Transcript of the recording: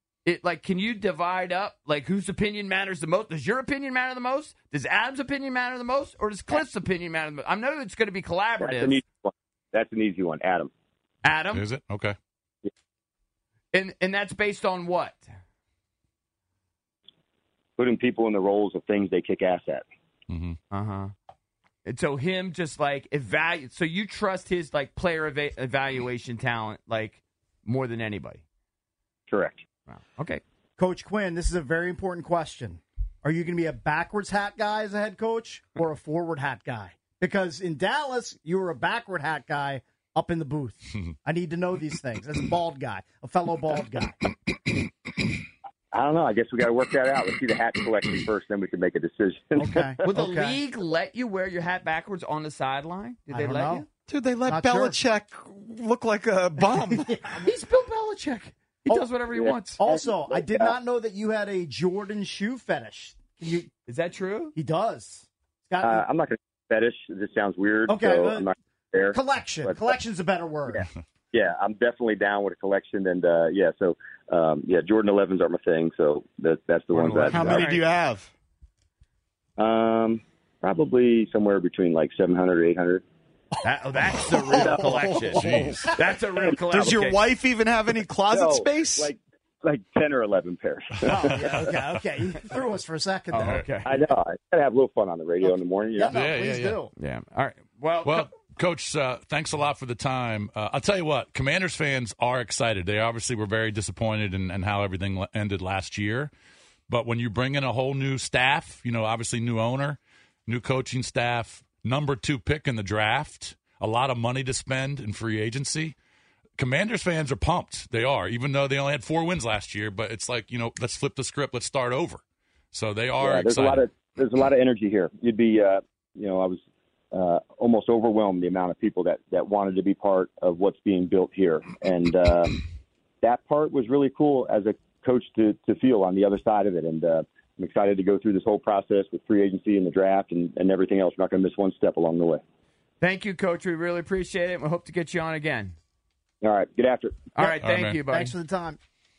it like can you divide up like whose opinion matters the most? Does your opinion matter the most? Does Adam's opinion matter the most, or does Cliff's opinion matter the most? I know it's going to be That's an collaborative. easy one. That's an easy one, Adam. Adam, Is it? Okay. and and that's based on what? Putting people in the roles of things they kick ass at. Mm-hmm. Uh huh. And so him just like evaluate. So you trust his like player eva- evaluation talent like more than anybody. Correct. Wow. Okay. Coach Quinn, this is a very important question. Are you going to be a backwards hat guy as a head coach or a forward hat guy? Because in Dallas, you were a backward hat guy up in the booth. I need to know these things. As a bald guy, a fellow bald guy. I don't know. I guess we got to work that out. Let's see the hat collection first, then we can make a decision. Okay. Would the okay. league let you wear your hat backwards on the sideline? Did I they don't let know. you? Dude, they let Not sure. Belichick look like a bum. He's Bill Belichick. He does whatever he wants. Also, I did not know that you had a Jordan shoe fetish. Can you? Is that true? He does. Got Uh, I'm not going to fetish. This sounds weird. Okay, so but- I'm not there. collection. But- Collection's a better word. Yeah. yeah, I'm definitely down with a collection, and uh, yeah, so um, yeah, Jordan 11s aren't my thing. So that, that's the ones that. How many do you have? Um, probably somewhere between like 700 or 800. That, oh, that's the real collection. Jeez. That's a real collection. Does your wife even have any closet No, space? Like like 10 or 11 pairs. Oh, yeah, okay, okay. You threw us for a second there. okay. I know. I gotta have a little fun on the radio in the morning. You know? Yeah, no, please do. Yeah. All right. Well, Well, Coach, uh, thanks a lot for the time. Uh, I'll tell you what, Commanders fans are excited. They obviously were very disappointed in, in how everything l- ended last year. But when you bring in a whole new staff, you know, obviously new owner, new coaching staff, number two pick in the draft, a lot of money to spend in free agency. Commanders fans are pumped. They are, even though they only had four wins last year. But it's like, you know, let's flip the script. Let's start over. So they are yeah, there's excited. a lot of there's a lot of energy here. You'd be, uh, you know, I was uh, almost overwhelmed the amount of people that that wanted to be part of what's being built here, and um, that part was really cool as a coach to to feel on the other side of it. And uh, I'm excited to go through this whole process with free agency and the draft and, and everything else. We're not going to miss one step along the way. thank you, Coach. We really appreciate it. We hope to get you on again. All right, get after it. All right. All right, Thank man. you, buddy. Thanks for the time.